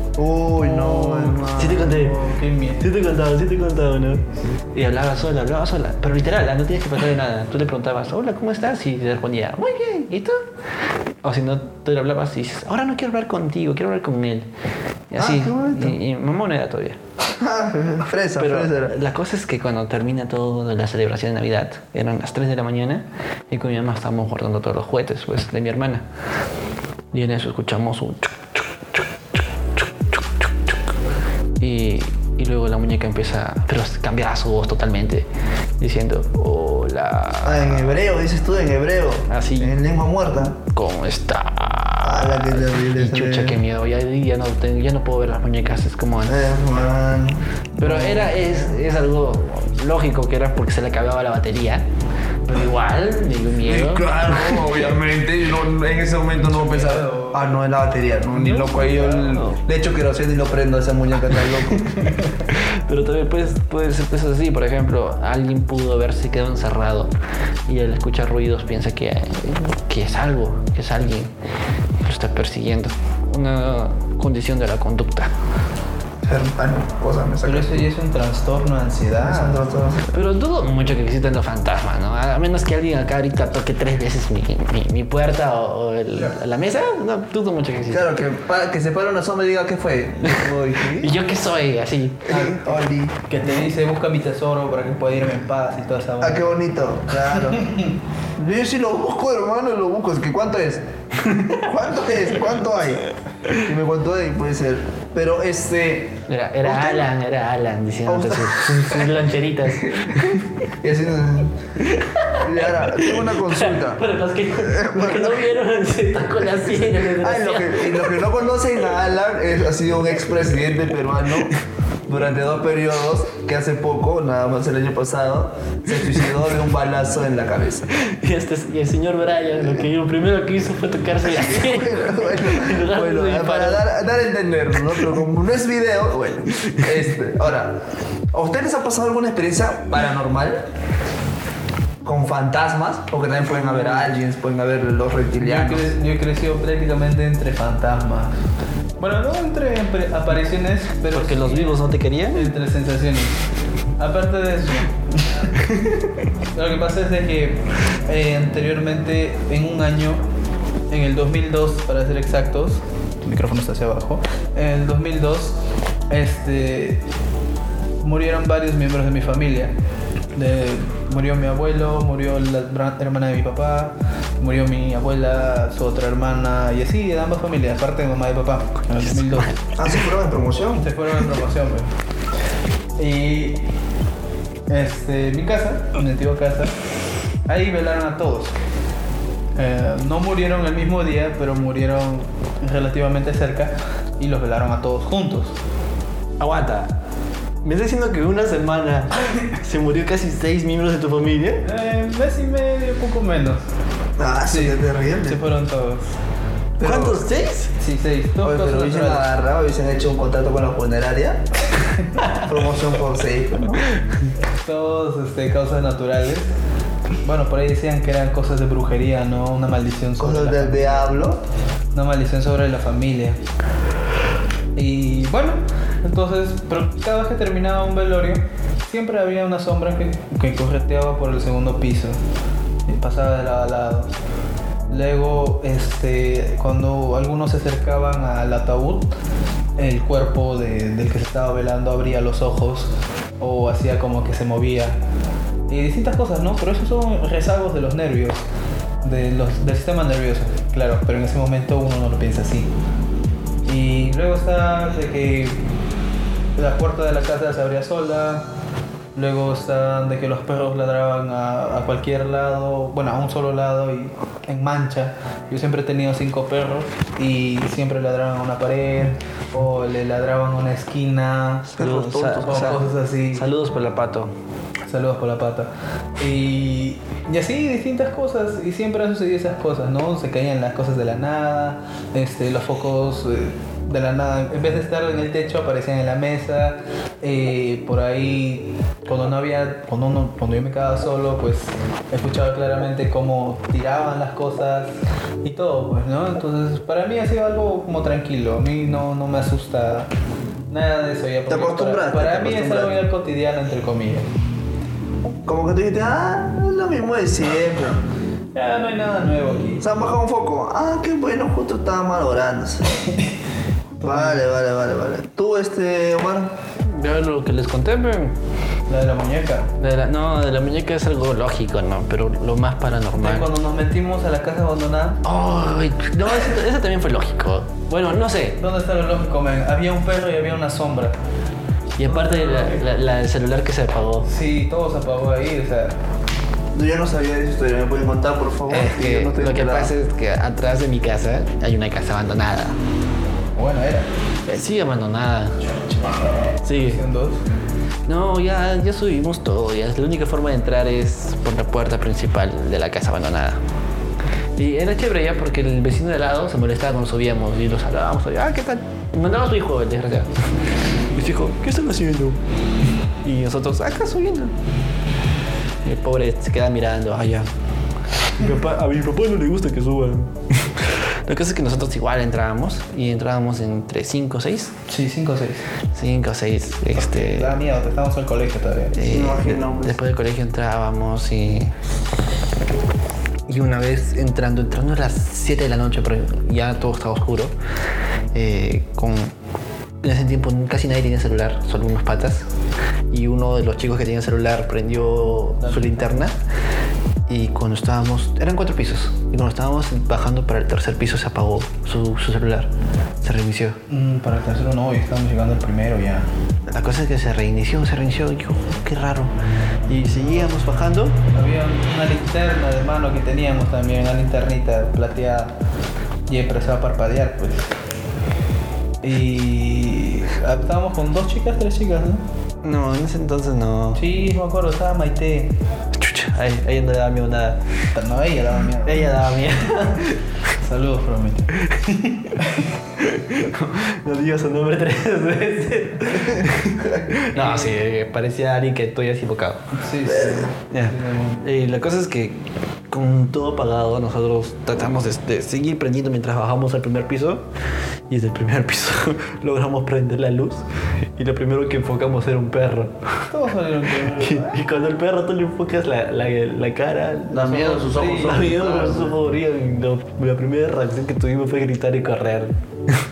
Uy, no, hermano. Sí te conté. Oh, qué miedo. Sí te contaba, sí te contaba, ¿no? Y hablaba sola, hablaba sola. Pero literal, no tienes que preguntarle nada. Tú le preguntabas, hola, ¿cómo estás? Y te respondía, muy bien, ¿y tú? O si no, tú le hablabas y dices, ahora no quiero hablar contigo, quiero hablar con él. Y Ah, así. qué bonito. y, y mamá no era todavía. fresa, Pero fresa. la cosa es que cuando termina toda la celebración de Navidad, eran las 3 de la mañana, y con mi mamá estábamos guardando todos los juguetes, pues, de mi hermana. Y en eso escuchamos un chuc, chuc, chuc, chuc, chuc, chuc, chuc, chuc. Y, y luego la muñeca empieza, pero cambiaba su voz totalmente, diciendo, hola, Ah, en hebreo, dices tú, en hebreo. Ah, sí. En lengua muerta. ¿cómo estás? la que terrible, Y chucha, terrible. qué miedo, ya, ya, no, tengo- ya no puedo ver las muñecas, es como antes. Eh, Hermano. Pero era, es, es algo lógico que era porque se le acababa la batería. Pero igual, me dio miedo. Claro, obviamente. Yo no- en ese momento no pensaba. Ah, no, es la batería, no, ni loco. Ahí yo le echo queroseno y lo prendo a esa muñeca tan loco. Pero también puedes, puede ser cosas así. Por ejemplo, alguien pudo haberse quedado encerrado y al escuchar ruidos piensa que, que es algo, que es alguien que lo está persiguiendo. Una condición de la conducta. Hermano, cosa me Pero sacó. eso ya es un trastorno de Ah. ansiedad. Pero dudo mucho que existan los fantasmas, ¿no? A menos que alguien acá ahorita toque tres veces mi, mi- mi puerta o, o el- la mesa. No, dudo mucho que existan. Claro, que, pa- que se para una sombra y diga, ¿qué fue? Uy, ¿qué? ¿Y yo qué soy? Así. Ay, Oli. Que te dice, busca mi tesoro para que pueda irme en paz y toda esa Ah, qué onda. bonito, claro. Yo sí lo busco, hermano, lo busco. Es que ¿cuánto es? ¿Cuánto es? ¿Cuánto hay? Dime cuánto hay, puede ser. Pero este. Era, era ¿Usted? Alan, era Alan diciéndote ¿Usted? sus, sus, sus loncheritas. Y así. Y ahora, tengo una consulta. Para los que, los que no vieron, se tocó la silla. Ay, Ah, lo que, y lo que no conocen a Alan es- ha sido un expresidente peruano durante dos periodos que hace poco, nada más el año pasado, se suicidó de un balazo en la cabeza. y, este, y el señor Brian, lo que lo primero que hizo fue tocarse la silla. En lugar Bueno, de bueno, disparar. para dar, dar a entender, ¿no? Pero como no es video, bueno. Este, ahora, ¿a ustedes les ha pasado alguna experiencia paranormal? Con fantasmas, porque también pueden haber aliens, pueden haber los Yo he, reptilianos. cre- yo he crecido prácticamente entre fantasmas. Bueno, no entre empre- apariciones, pero Porque los sí vivos no te querían. entre sensaciones. Aparte de eso, lo que pasa es de que eh, anteriormente, en un año, en el 2002, para ser exactos, el micrófono está hacia abajo, en el 2002, este, murieron varios miembros de mi familia. De- murió mi abuelo, murió la bra- hermana de mi papá, murió mi abuela, su otra hermana, y así de ambas familias, aparte de mamá y papá, en el 2002. Ah, sí, fueron en promoción. Se fueron en promoción, güey. Y. Este, mi casa, mi antigua casa, ahí velaron a todos. eh, no murieron el mismo día, pero murieron relativamente cerca y los velaron a todos juntos. Aguanta. ¿Me estás diciendo que en una semana se murió casi seis miembros de tu familia? Eh, mes y medio, poco menos. Ah, sí, qué terrible. Se fueron todos. Pero- ¿Cuántos? ¿Seis? Sí, seis. Todos Oye, pero casos hubiesen naturales. agarrado, hubiesen hecho un contrato con la funeraria. Promoción por seis. ¿no? Todos este, causas naturales. Bueno, por ahí decían que eran cosas de brujería, no una maldición sobre Cosas la del diablo. una maldición sobre la familia. Y bueno, entonces, pero cada vez que terminaba un velorio, siempre había una sombra que, que correteaba por el segundo piso y pasaba de lado a lado. Luego, este, cuando algunos se acercaban al ataúd, el cuerpo de- del que se estaba velando abría los ojos o hacía como que se movía. Y distintas cosas, ¿no? Pero esos son rezagos de los nervios, de los, del sistema nervioso, claro, pero en ese momento uno no lo piensa así. Y luego está de que la puerta de la casa se abría sola, luego está de que los perros ladraban a, a cualquier lado, bueno, a un solo lado y en mancha. Yo siempre he tenido cinco perros y siempre ladraban a una pared o le ladraban a una esquina Perros o, tontos, o cosas así. Saludos por la pato. Saludos por la pata. Y, y así distintas cosas, y siempre han sucedido esas cosas, ¿no? Se caían las cosas de la nada, este, los focos eh, de la nada, en vez de estar en el techo, aparecían en la mesa, eh, por ahí, cuando no había, cuando, uno- cuando yo me quedaba solo, pues escuchaba claramente cómo tiraban las cosas y todo, pues, ¿no? Entonces, para mí ha sido algo como tranquilo, a mí no, no me asusta. Nada de eso ya. porque para- acostumbraste, Para, te mí es algo acostumbraste. ya cotidiano, entre comillas. Como que tú dijiste, ah, es lo mismo de siempre. Ya no hay nada nuevo aquí. Se han bajado un foco. Ah, qué bueno, justo estaba mal orándose. Vale, vale, vale, vale. Tú, este, Omar. Yo lo que les conté, pero... La de la muñeca. De la- no, de la muñeca es algo lógico, ¿no? Pero lo más De paranormal. Cuando nos metimos a la casa abandonada, Ay, no, eso, eso también fue lógico. Bueno, no sé. ¿dónde está lo lógico, men? Había un perro y había una sombra. Y aparte, la, la- la- el celular que se apagó. Sí, todo se apagó ahí, o sea. No, yo no sabía de esa historia. ¿Me pueden contar, por favor? Es Oh, Yo que no estoy lo que enterado. pasa es que atrás de mi casa hay una casa abandonada. Bueno, era. Eh, Sí, abandonada. Sí. Hicieron dos. No, ya, ya subimos todo. Ya. La única forma de entrar es por la puerta principal de la casa abandonada. Y era chévere ya porque el vecino de al lado se molestaba cuando subíamos y los hablábamos. Ah, ¿qué tal? Y Mandaba a su hijo, el desgraciado. Y su hijo, ¿qué están haciendo? Y nosotros, acá subiendo. El pobre se queda mirando, ah, ya. Mi papá- a mi papá no le gusta que suban. La cosa es que nosotros igual entrábamos y entrábamos entre 5 o 6. Sí, cinco o seis. 5 o 6. Este, Da miedo, te estábamos al colegio todavía. eh, Me imagino, de- pues. después del colegio entrábamos y. Y una vez entrando, entrando a las 7 de la noche, pero ya todo estaba oscuro. eh, con, en ese tiempo casi nadie tenía celular, solo unas patas. Y uno de los chicos que tenía celular prendió su linterna. Y cuando estábamos, eran cuatro pisos. Y cuando estábamos bajando para el tercer piso, se apagó su, su celular. Se reinició. Mm, para el tercero no, y estamos llegando al primero ya. La cosa es que se reinició, se reinició. Yo, qué raro. Y seguíamos bajando. Había una linterna de mano que teníamos también, una linternita plateada. Y empezó a parpadear, pues. Y estábamos con dos chicas, tres chicas, ¿no? No, en ese entonces no. Sí, me acuerdo, estaba Maite. Chucha, ahí, ahí no le daba miedo nada. No, ella daba miedo. Ella daba miedo. Saludos, Promete. no digas su nombre tres veces. no, sí, parecía alguien que estoy así bocado. Sí, sí. Ya. Eh, la cosa es que con todo apagado nosotros tratamos de, de seguir prendiendo mientras bajamos al primer piso y desde el primer piso logramos prender la luz y lo primero que enfocamos era un perro. Todos salieron que... Y, y cuando el perro tú le enfocas la, la, la cara, Da los miedo, sus ojos sí, son- da miedo, sus ojos brillan. Lo- La primera reacción que tuvimos fue gritar y correr.